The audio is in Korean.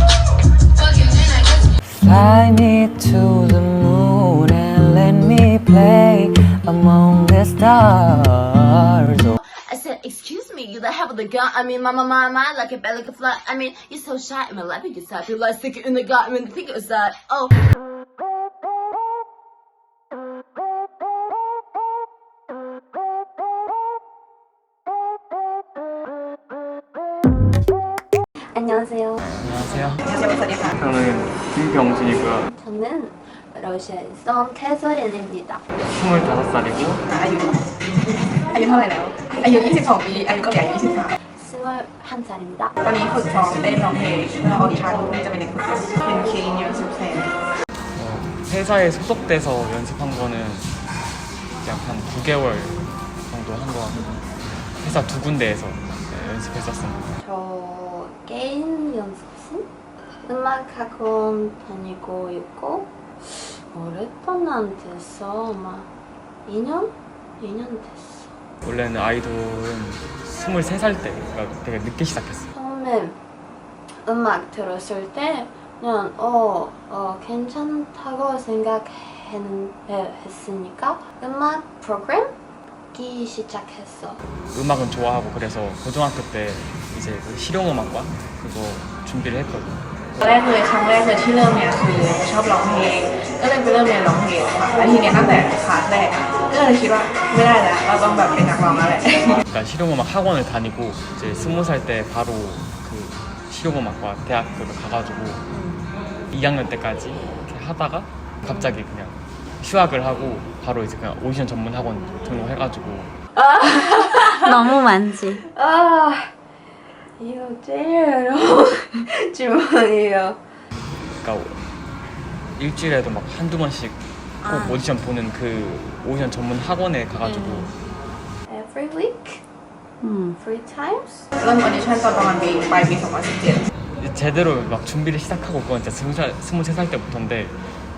Fly me to the moon and let me play among the stars. I said, excuse me, you the have the gun. I mean, my, my, like a belly, like a fly. I mean, you're so shy. I mean, let me get side. People like stick it in the gut. I mean, think it was that. Oh. 안녕하세요. 안녕하세요. 저는 김병진이고요. 저는 러시아에 선 태소린입니다. 25살이고 아이고. 아이고, 하나요. 아, 22 이, 아, 거기 24. 어, 회사에 소속돼서 연습한 거는 약 한 9개월 정도 한 거 같고 회사 두 군데에서 연습했었습니다. 저 게임 연습생? 음악 학원 다니고 있고 오랫동안 됐어. 아마 2년? 2년 됐어. 원래는 아이돌은 23살 때 그러니까 되게 늦게 시작했어요. 처음에 음악 들었을 때 그냥 어, 어 괜찮다고 생각했으니까 음악 프로그램 듣기 시작했어. 음악은 좋아하고 그래서 고등학교 때 이제 그 실용음악과 그거 준비를 했거든. 요 ตอนแรกเลยครั้งแรกเลยที่เริ่มเนี่ยคือชอบร้องเพลงก็เลยไปเริ่มเรียนร้องเพลงค่ะแล้วทีเนี้ยตั้งแต่คลาสแรกอะก็เลยคิดว่าไม่ได้แล้วเราต้องแบบเป็นนักร้องแล้วแหละ 그러니까 실용음악 학원을 다니고 이제 스무 살 때 바로 그 실용음악과 대학교를 가가지고 2학년 때까지 이렇게 하다가 갑자기 그냥 휴학을 하고 바로 이제 그냥 오디션 전문 학원 등록해가지고 아. 너무 많지. 아 이거 제일 어려운 질문이에요 그러니까 일주일에도 막 한두 번씩 꼭 아. 오디션 보는 그 오디션 전문 학원에 가가지고 음. every week? Hmm. Three times? 제대로 막 준비를 시작하고 그건 진짜 스무 살 때부터인데